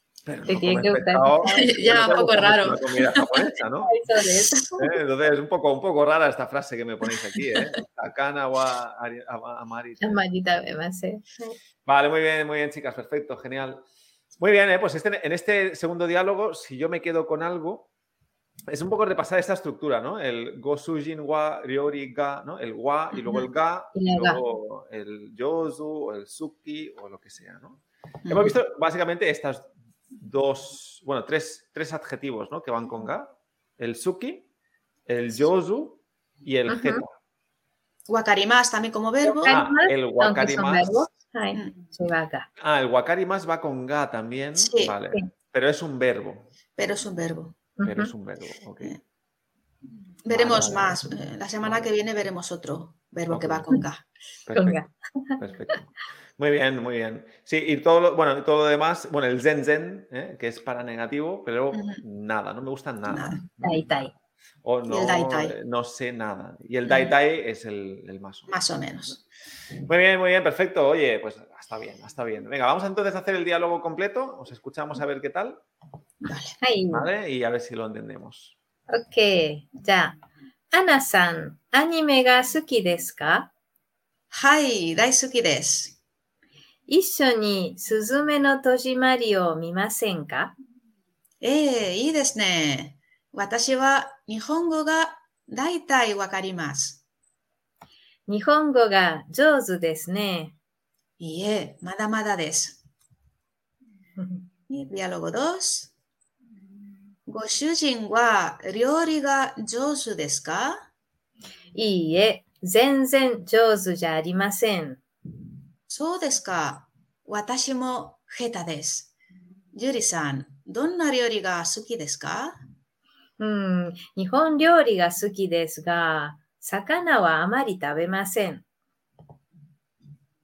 pero Te no tiene comes que gustar. pescado, pues Ya, no te un poco gusta mucho raro. La comida japonesa, ¿no? Hai, soy de eso. Eh, Entonces es un poco, un poco rara esta frase que me ponéis aquí, ¿eh? Sakana wa ari- ama- amari. Es maldita beba, sí. Vale, muy bien, muy bien, chicas, perfecto, genial. Muy bien, ¿eh? pues este- en este segundo diálogo, si yo me quedo con algo, es un poco repasar esta estructura, ¿no? El go sujin wa ryori ga, ¿no? El wa y luego el ga, Y y la ga. luego el yozu o el suki o lo que sea, ¿no? Hemos visto básicamente estas dos, bueno, tres, tres adjetivos, ¿no? Que van con ga, el suki, el yozu y el Ajá. geta. Guacarimas también como verbo. Guacari- Ah, el Aunque son wakarimas. verbos, hai, Mm, se va acá. Ah, el wakari más va con ga también. Sí. vale. Sí. Pero es un verbo. Pero es un verbo. Pero es Ujú. un verbo. ok. Veremos Vale, vale. más. eh, La semana que viene veremos otro verbo que Ok. va con K. Con Perfecto, ga. perfecto. Muy bien, muy bien. Sí, y todo lo, bueno, todo lo demás, bueno, el zen zen, ¿eh? que es para negativo, pero Ujú. nada, no me gusta nada. Nada. Tai, tai. O el no, dai tai. eh, no sé nada. Y el Ujú. dai tai es el, el más. o menos. Más o menos. Muy bien, muy bien, perfecto. Oye, pues está bien, está bien. Venga, vamos entonces a hacer el diálogo completo. Os escuchamos a ver qué tal, Vale. Hai. ¿vale? Y a ver si lo entendemos. OK。じゃあ、アナさん、アニメが好きですか Hi, Daisuki des. 一緒にスズメの戸締まりを見ませんか Eh, y desne. Watashi wa nihongo ga daitai wakarimasu. 日本語が上手ですね。 Ie, mada mada des. Y diálogo 2. Goshujin wa ryori ga jousu desu ka? いいえ、全然上手じゃありません。そうですか。私も下手です。ジュリさん、どんな料理が好きですかうん、日本料理が好きですが、魚はあまり食べません。